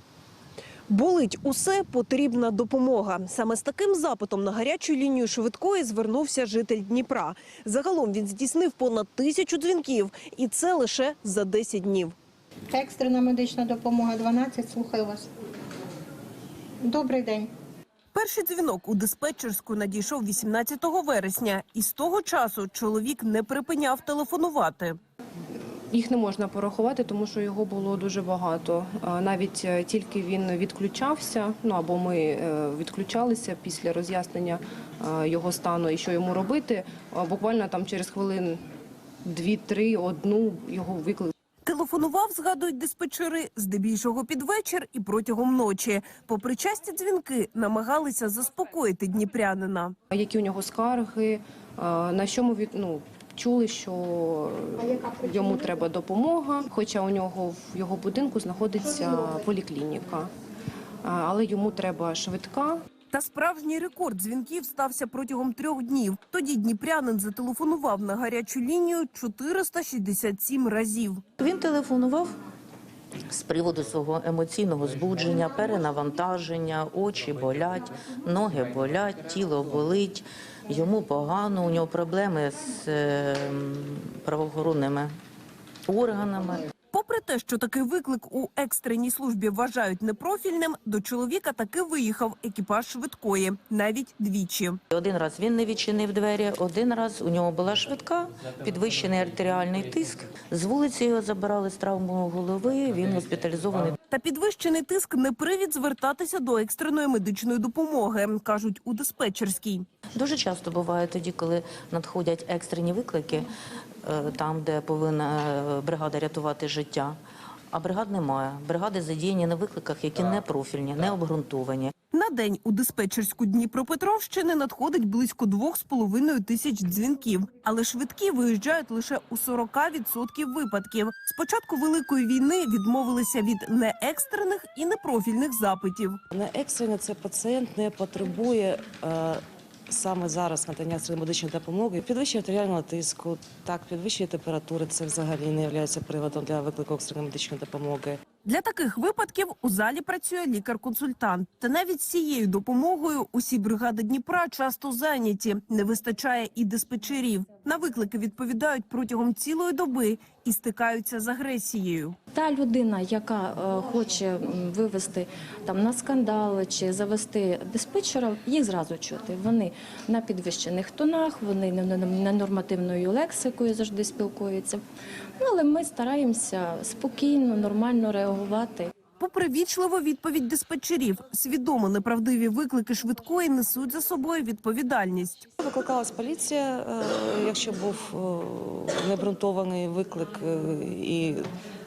Болить усе, потрібна допомога. Саме з таким запитом на гарячу лінію швидкої звернувся житель Дніпра. Загалом він здійснив понад тисячу дзвінків, і це лише за 10 днів. Екстрена медична допомога 12, слухаю вас. Добрий день. Перший дзвінок у диспетчерську надійшов 18 вересня, і з того часу чоловік не припиняв телефонувати. Їх не можна порахувати, тому що його було дуже багато. Навіть е, тільки він відключався, ну або ми е, відключалися після роз'яснення е, його стану і що йому робити. Буквально там через хвилин дві-три, одну його виклик. Телефонував, згадують диспетчери, здебільшого під вечір і протягом ночі. Попри часті дзвінки, намагалися заспокоїти дніпрянина. Які у нього скарги, на що ми від ну. Чули, що йому треба допомога, хоча у нього в його будинку знаходиться поліклініка, але йому треба швидка. Та справжній рекорд дзвінків стався протягом трьох днів. Тоді дніпрянин зателефонував на гарячу лінію 467 разів. Він телефонував з приводу свого емоційного збудження, перенавантаження, очі болять, ноги болять, тіло болить, йому погано, у нього проблеми з е, правоохоронними органами. Попри те, що такий виклик у екстреній службі вважають непрофільним, до чоловіка таки виїхав екіпаж швидкої, навіть двічі. Один раз він не відчинив двері, один раз у нього була швидка, підвищений артеріальний тиск. З вулиці його забирали з травмою голови. Він госпіталізований. Та підвищений тиск не привід звертатися до екстреної медичної допомоги, кажуть у диспетчерській. Дуже часто буває тоді, коли надходять екстрені виклики, там, де повинна е, бригада рятувати життя. А бригад немає. Бригади задіяні на викликах, які не профільні, не обґрунтовані. На день у диспетчерську Дніпропетровщини надходить близько двох з половиною тисяч дзвінків, але швидкі виїжджають лише у 40% випадків. З початку великої війни відмовилися від неекстрених і непрофільних запитів. Не екстрене це пацієнт не потребує е, саме зараз надання екстреної медичної допомоги. Підвищення артеріального тиску, так, підвищення температури це взагалі не є приводом для виклику екстреної медичної допомоги. Для таких випадків у залі працює лікар-консультант. Та навіть цією допомогою усі бригади Дніпра часто зайняті. Не вистачає і диспетчерів. На виклики відповідають протягом цілої доби і стикаються з агресією. Та людина, яка е, хоче вивести там на скандали чи завести диспетчера, їх зразу чути. Вони на підвищених тонах, вони не- не- ненормативною лексикою завжди спілкуються. Ну, але ми стараємося спокійно, нормально реагувати. Попри вічливу відповідь диспетчерів, свідомо неправдиві виклики швидкої несуть за собою відповідальність. Викликалась поліція, е, якщо був е, необґрунтований виклик е, і,